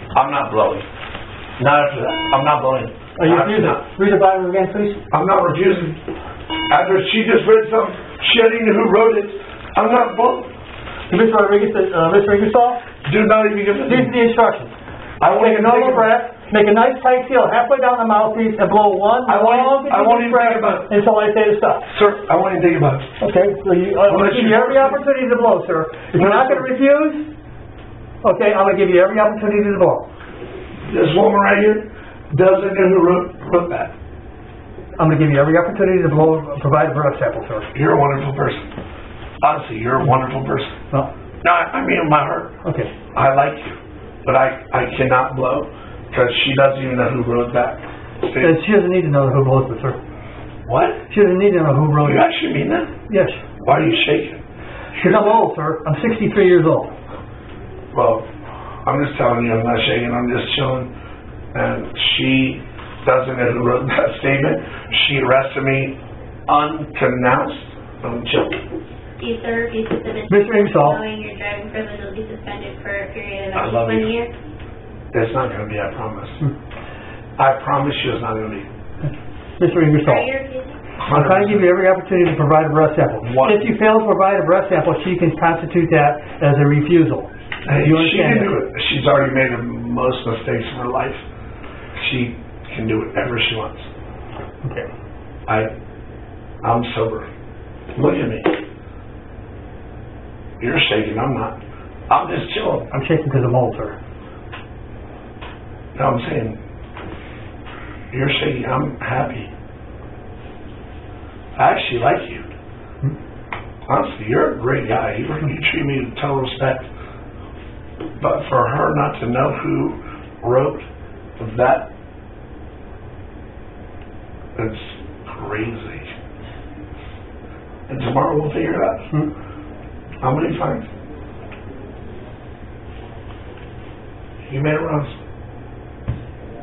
I'm not blowing. Not after that. I'm not blowing. Are you refusing? Read the Bible again, please. I'm not refusing. After she just read something, she didn't know who wrote it. I'm not blowing. Commissioner Rodriguez, uh, Mr. Ingersoll, Do not even give these are the instructions. I won't Take a even normal think about breath, make a nice tight seal halfway down the mouthpiece, and blow one I won't even- long I won't even think about breath until I say to stop. Sir, I won't even think about it. Okay, so you, uh, I'm gonna give you every opportunity to blow, sir. If you're not gonna refuse, okay, I'm gonna give you every opportunity to blow. This woman right here doesn't know who wrote, wrote that. I'm gonna give you every opportunity to blow, provide a breath sample, sir. You're a wonderful person. Honestly, you're a wonderful person. No, No, I mean in my heart. okay. I like you, but I, I cannot blow because she doesn't even know who wrote that. Then she doesn't need to know who blows it, sir. What? She doesn't need to know who wrote You it. actually mean that? Yes, Why are you shaking? because I'm old, sir. I'm sixty-three years old. Well, I'm just telling you, I'm not shaking, I'm just chilling. And she doesn't know who wrote that statement. She arrested me unpronounced. I'm chilling. Do you, sir, refuse to submit Mr. Ingersoll. knowing your driving privilege will be suspended for a period of I at love least one you. year? It's not gonna be, I promise. Hmm. I promise you it's not gonna be. Mr. Are Ingersoll. you refusing? I'm trying to give you every opportunity to provide a breath sample. What? If you fail to provide a breath sample, she can constitute that as a refusal. Hey, Do you she understand can do that? it. She's already made the most mistakes in her life. She can do whatever she wants. Okay. I, I'm sober. Look at me. You're shaking, I'm not. I'm just chilling. I'm shaking because I'm old, sir. No, I'm saying, you're shaking, I'm happy. I actually like you. Honestly, you're a great guy. You, you treat me with total respect. But for her not to know who wrote that, it's crazy. And tomorrow we'll figure it out. Hmm. How many times? You made it runs.